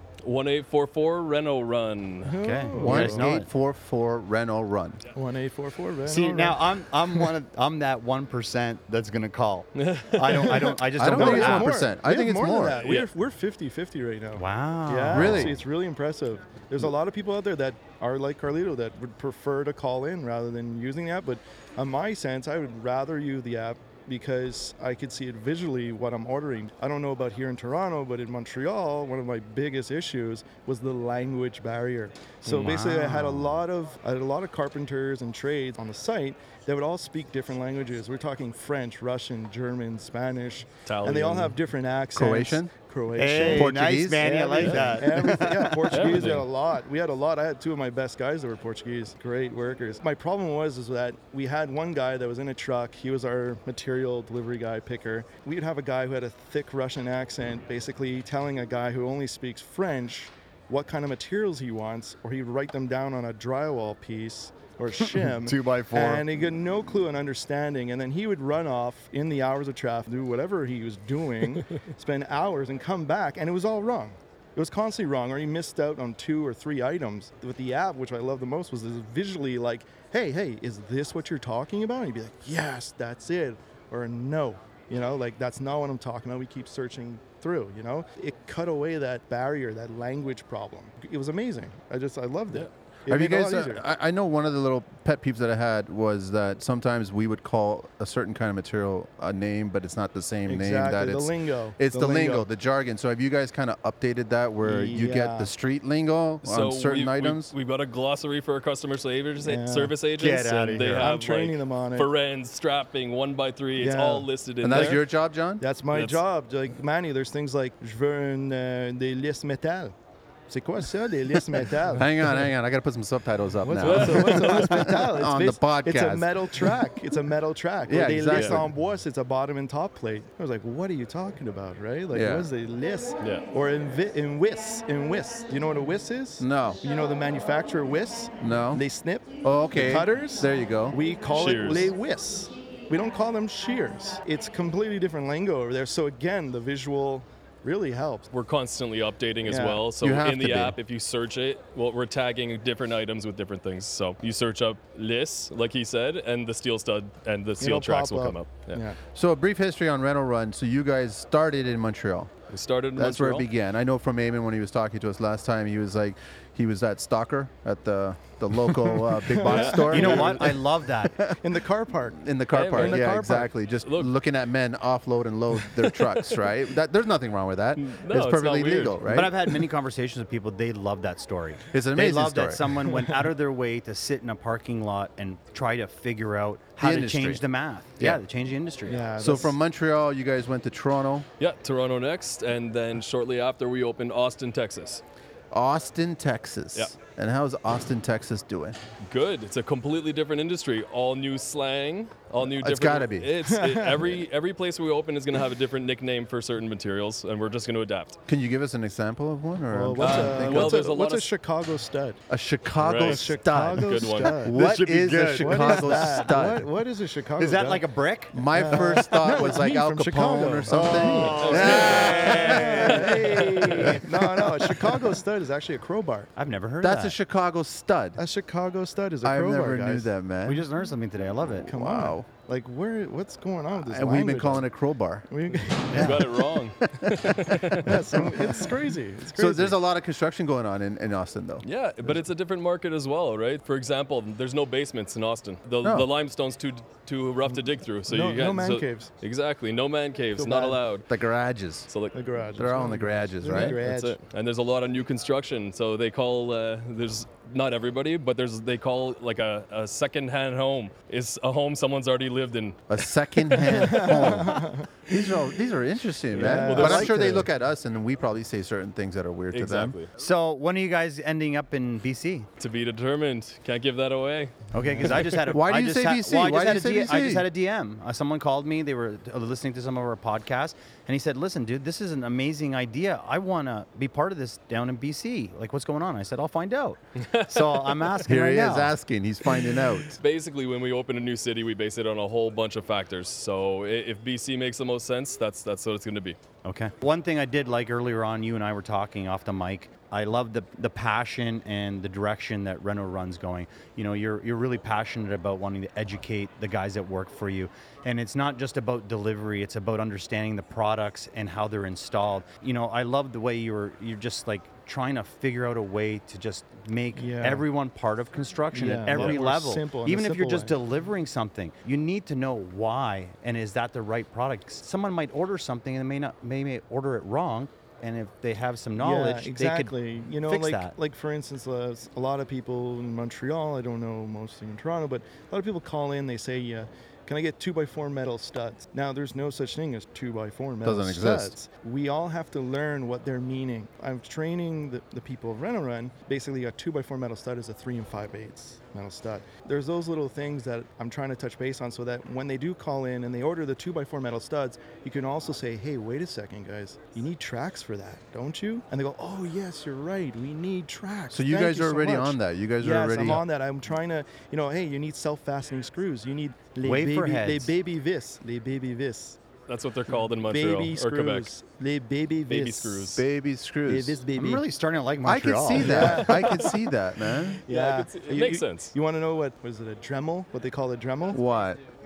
Oh, 1844 Reno Run. Okay. you One guys know it. eight four four Renault Run. One eight four four. See now, I'm I'm one of, I'm that one percent that's gonna call. I don't I don't I just I don't, don't know think it's that. more. 1%. I think it's more. more. Than that. We're Yeah. we're 50-50 right now. Wow. Yeah, Really? it's, it's really impressive. There's a lot of people out there that are like Carlito that would prefer to call in rather than using the app. But on my sense, I would rather use the app because I could see it visually what I'm ordering. I don't know about here in Toronto, but in Montreal, one of my biggest issues was the language barrier. So basically, I had a Wow. lot of I had a lot of carpenters and trades on the site that would all speak different languages. We're talking French, Russian, German, Spanish, and they all Italian. have different accents. Croatian? Croatian. Hey, Portuguese? nice man, I like Everything, that. everything. Yeah, Portuguese we had a Everything. lot. We had a lot. I had two of my best guys that were Portuguese. Great workers. My problem was is that we had one guy that was in a truck. He was our material delivery guy picker. We'd have a guy who had a thick Russian accent, basically telling a guy who only speaks French what kind of materials he wants, or he'd write them down on a drywall piece or shim. Two by four. And he got no clue and understanding. And then he would run off in the hours of traffic, do whatever he was doing, spend hours and come back, and it was all wrong. It was constantly wrong, or he missed out on two or three items. With the app, which I love the most, was this visually like, hey, hey, is this what you're talking about? And he'd be like, yes, that's it, or no. You know, like that's not what I'm talking about. We keep searching through, you know? It cut away that barrier, that language problem. It was amazing. I just, I loved it. It Have you made it a guys? lot uh, easier. I, I know one of the little pet peeves that I had was that sometimes we would call a certain kind of material a name, but it's not the same name. That Exactly, the it's lingo, It's the, the lingo, lingo. the jargon. So have you guys kind of updated that where you get Yeah. the street lingo on certain items? We, have got a glossary for our customer service, Yeah. service agents. Get outta and they here. I'm Have, I'm training like, them on it. Forens, strapping, one by three. It's Yeah. all listed in and that's there. your job, John. That's my That's- job. Like Manny, there's things like je veux une, euh, des listes métal. C'est quoi ça, des listes métal? Hang on, hang on. I got to put some subtitles up What's, now. what's, a, what's a list métal? It's On the basi- It's a podcast. metal track. It's a metal track. Yeah, Or des listes exactly. en bois, it's a bottom and top plate. I was like, what are you talking about, right? Like, Yeah. what is a list? Yeah. Or in, vi- in whis, in whis. Do you know what a whis is? No. You know the manufacturer whis? No. They snip. Oh, okay. The cutters. There you go. We call Shears. it les whis. We don't call them shears. It's completely different lingo over there. So again, the visual really helps. We're constantly updating as Yeah. well. So You have in to the be. app, if you search it, well, we're tagging different items with different things. So you search up Liss, like he said, and the steel stud and the steel It'll tracks pop will come up. Yeah. so a brief history on Rental Run. So you guys started in Montreal. We started in That's Montreal. where it began. I know from Eamon when he was talking to us last time, he was like, he was at Stalker at the the local uh, big box store. You know what? I love that. In the car park. In the car Hey, park, in the yeah, car park. exactly. Just Look. looking at men offload and load their trucks, right? That, there's nothing wrong with that. it's it's not perfectly weird. legal, right? But I've had many conversations with people. They love that story. It's an They amazing love story. that someone went out of their way to sit in a parking lot and try to figure out how to industry. change the math. Yeah. Yeah, to change the industry. Yeah. so that's- from Montreal, you guys went to Toronto, Yeah, Toronto next, and then shortly after we opened Austin, Texas. Austin, Texas. Yeah. And how's Austin, Texas doing? Good. It's a completely different industry. All new slang. All new. Different, gotta be. It's it, every every place we open is going to have a different nickname for certain materials, and we're just going to adapt. Can you give us an example of one? Or Oh, Well, I'm what's trying to a, think well, what's there's a a, lot what's a of- Chicago stud? of- a Chicago Right. stud. Chicago Good one. stud. What should be is a good. What is Chicago that? stud? What, what is a Chicago Is that stud? like a brick? My first thought no, was it's like me Al from Capone Chicago. or something. Oh. Hey. no, no, a Chicago stud is actually a crowbar. I've never heard That's of a that. Chicago stud. A Chicago stud is a I crowbar. never knew guys. that, man. we just learned something today. I love it. Come Wow. on. Like where? What's going on with this? and we've been language? calling it crowbar. We- You got it wrong. yeah, so it's crazy. It's crazy. So there's a lot of construction going on in, in Austin, though. Yeah, but it's a different market as well, right? For example, there's no basements in Austin. The, No. the limestone's too too rough to dig through. So No- you no got, man so- caves. Exactly, no man caves. Feel not bad. allowed. The garages. So like the garage. They're all in the garages, right? garage. that's it. And there's a lot of new construction. So they call uh, there's not everybody, but there's they call like a, a second-hand home is a home someone's already lived in. A second-hand home. These are all, these are interesting, man. Yeah. Well, but they're I'm sure like they the- look at us and we probably say certain things that are weird to them. So when are you guys ending up in BC? To be determined. Can't give that away. Okay, because I just had a. Why do I you just say had- BC? well, I Why just do had a you say D- I just BC? had a DM. Uh, someone called me. They were uh, listening to some of our podcasts, and he said, "Listen, dude, this is an amazing idea. I want to be part of this down in BC. Like, what's going on?" I said, "I'll find out." so I'm asking Here right he now. is asking. He's finding out. Basically, when we open a new city, we base it on a whole bunch of factors. So i- if BC makes the most sense, that's that's what it's going to be. Okay. One thing I did like earlier on, you and I were talking off the mic. I love the the passion and the direction that Renault runs going. You know, you're you're really passionate about wanting to educate the guys that work for you, and it's not just about delivery. It's about understanding the products and how they're installed. You know, I love the way you're you're just like trying to figure out a way to just make Yeah. everyone part of construction at Yeah, every more level. simple in a Even if you're simple just way. delivering something, you need to know why and is that the right product? Someone might order something and they may not may, may order it wrong, and if they have some knowledge, yeah, exactly. they could you know, fix like that. like for instance, uh, s- a lot of people in Montreal. I don't know mostly in Toronto, but a lot of people call in. They say, uh, "Can I get two by four metal studs?" Now, there's no such thing as two by four metal Doesn't studs. exist. We all have to learn what they're meaning. I'm training the, the people of Run. Basically, a two by four metal stud is a three and five eighths metal stud. There's those little things that I'm trying to touch base on, so that when they do call in and they order the two by four metal studs, you can also say, "Hey, wait a second, guys, you need tracks for that, don't you?" And they go, "Oh yes, you're right. We need tracks." So you Thank guys are so already much." on that. You guys yes, are already. I'm on that. I'm trying to, you know, hey, you need self-fastening screws. You need les Wafer baby, les heads. baby vis, les baby vis, That's what they're called in Montreal baby or screws, Quebec. les baby vis, Baby screws. Baby yeah, screws. this baby. I'm really starting to like I could Montreal. see that. I could see that, man. Yeah, I could see- it You- makes you- sense. You want to know what was it a Dremel? What they call a Dremel? What?